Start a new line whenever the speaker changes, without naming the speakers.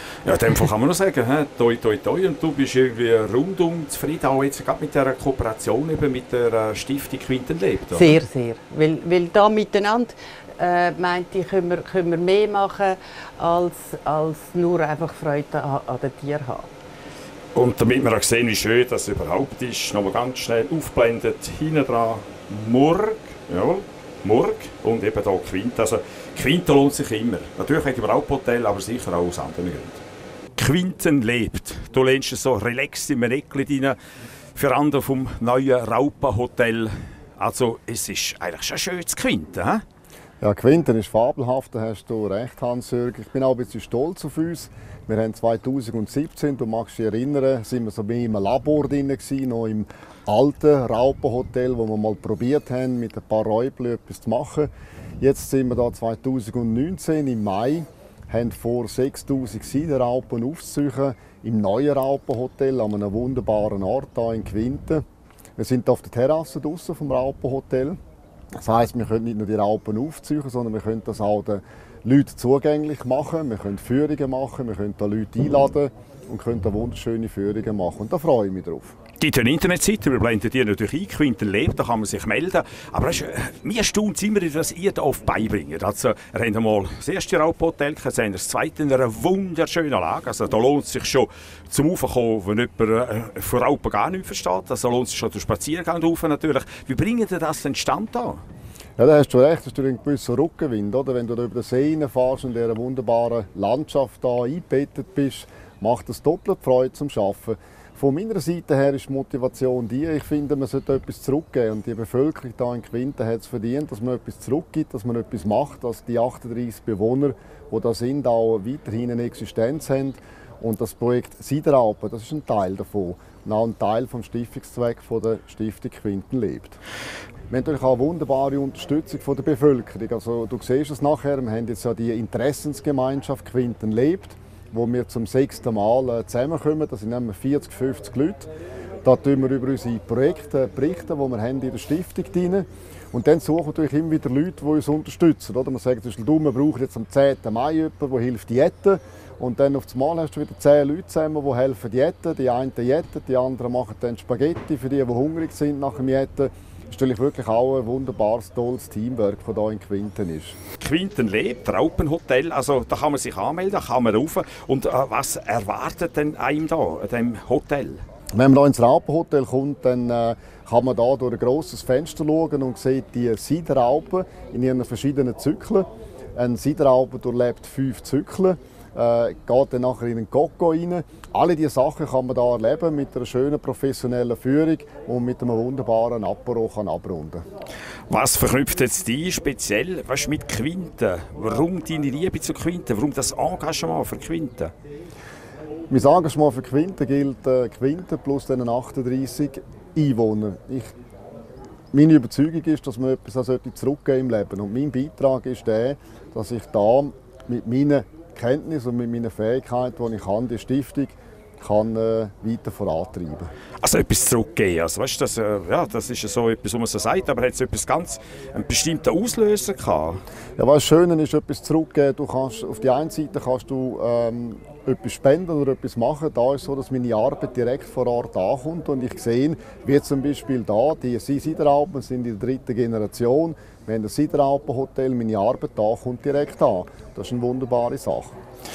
Ja, in dem Fall kann man nur sagen, he, toi, toi, toi. Und du bist irgendwie rundum zufrieden, auch jetzt gerade mit der Kooperation eben mit der äh, Stiftung Quinten lebt.
Oder? Sehr, sehr. Weil, weil da miteinander äh, meinte ich, können wir, können wir mehr machen, als, als nur einfach Freude an, an den Tieren haben.
Und damit wir auch sehen, wie schön das überhaupt ist, nochmal ganz schnell aufblendet, hinten dran Murg, ja, Murg und eben hier Quint. Also Quinten lohnt sich immer. Natürlich wegen dem Raubhotel, aber sicher auch aus anderen Gründen. Quinten lebt. Du lehnst so relaxed in einem Eckchen rein, für andere vom neuen Raupa-Hotel. Also es ist eigentlich schon schön zu Quinten. He?
Ja, Quinten ist fabelhaft, da hast du recht, Hans-Jörg. Ich bin auch ein bisschen stolz auf uns. Wir haben 2017, du magst dich erinnern, sind wir so wie im Labor drin gewesen, noch im alten Raupenhotel, wo wir mal probiert haben, mit ein paar Räubchen etwas zu machen. Jetzt sind wir da 2019 im Mai haben vor 6000 Seidenraupen aufzusuchen im neuen Raupenhotel an einem wunderbaren Ort hier in Quinten. Wir sind auf der Terrasse draussen vom Raupenhotel. Das heisst, wir können nicht nur die Raupen aufziehen, sondern wir können das auch den Leuten zugänglich machen. Wir können Führungen machen, wir können da Leute einladen und können da wunderschöne Führungen machen. Und da freue ich mich drauf.
Gibt eine Internetseite, wir blenden die natürlich ein, Quinten lebt, da kann man sich melden. Aber es mir erstaunt es immer, dass ihr da oft beibringt. Also, wir haben einmal das erste Raupenhotel, gesehen, das zweite in einer wunderschönen Lage. Also, da lohnt es sich schon zum Aufkommen, wenn jemand äh, von Raupen gar nicht versteht. Also lohnt es sich schon der Spaziergang rauf natürlich. Wie bringt ihr das denn stand da?
Ja, da hast du recht, das ist ein gewisser Rückenwind. Oder? Wenn du da über den See fährst und in dieser wunderbaren Landschaft da eingebettet bist, macht das doppelt Freude zum Arbeiten. Von meiner Seite her ist die Motivation die, ich finde, man sollte etwas zurückgeben. Und die Bevölkerung hier in Quinten hat es verdient, dass man etwas zurückgibt, dass man etwas macht, dass die 38 Bewohner, die da sind, auch weiterhin eine Existenz haben. Und das Projekt Sideralpen, das ist ein Teil davon. Und auch ein Teil vom Stiftungszweck der Stiftung Quinten lebt. Wir haben natürlich auch eine wunderbare Unterstützung von der Bevölkerung. Also, du siehst es nachher, wir haben jetzt ja die Interessensgemeinschaft Quinten lebt wo wir zum sechsten Mal äh, zusammenkommen. Das sind 40, 50 Leute. Da berichten wir über unsere Projekte berichten, die wir haben in der Stiftung haben. Und dann suchen wir natürlich immer wieder Leute, die uns unterstützen. Oder? Man sagt, wir brauchen jetzt am 10. Mai jemanden, der hilft diäten. Und dann auf einmal hast du wieder 10 Leute zusammen, die helfen diäten. Die einen diäten, die anderen machen dann Spaghetti für die, die hungrig sind nach dem ist natürlich wirklich auch ein wunderbares, tolles Teamwork, das hier in Quinten ist.
Quinten lebt, Raupenhotel, also da kann man sich anmelden, da kann man rauf. Und äh, was erwartet denn einem da, diesem Hotel?
Wenn man hier ins Raupenhotel kommt, dann äh, kann man hier durch ein grosses Fenster schauen und sieht die Siderraupen in ihren verschiedenen Zyklen. Ein Siderraupe durchlebt fünf Zyklen äh, geht dann nachher in den Coco rein. Alle diese Sachen kann man hier erleben mit einer schönen professionellen Führung und mit einem wunderbaren Apero kann abrunden.
Was verknüpft jetzt die speziell was mit Quinten? Warum deine Liebe zu Quinten? Warum das Engagement für Quinten?
Mein Engagement für Quinten gilt äh, Quinten plus den 38 Einwohner. Ich meine Überzeugung ist, dass man etwas zurückgeben im Leben. Und mein Beitrag ist der, dass ich da mit meinen Kenntnis und mit meiner Fähigkeit, die ich habe, die Stiftung kann äh, weiter vorantreiben.
Also etwas zurückgeben. Also, weißt, das, äh, ja, das ist so etwas, was man so sagt, aber hat es etwas ganz, einen bestimmten Auslöser gehabt?
Ja, was Schöne ist, etwas zurückgeben. Du kannst, auf die einen Seite kannst du ähm, etwas spenden oder etwas machen. Da ist es so, dass meine Arbeit direkt vor Ort ankommt und ich sehe, wie zum Beispiel da, die Sideralpen sind in der dritten Generation. Wir haben das Sideralpen-Hotel, meine Arbeit da kommt direkt an. Das ist eine wunderbare Sache.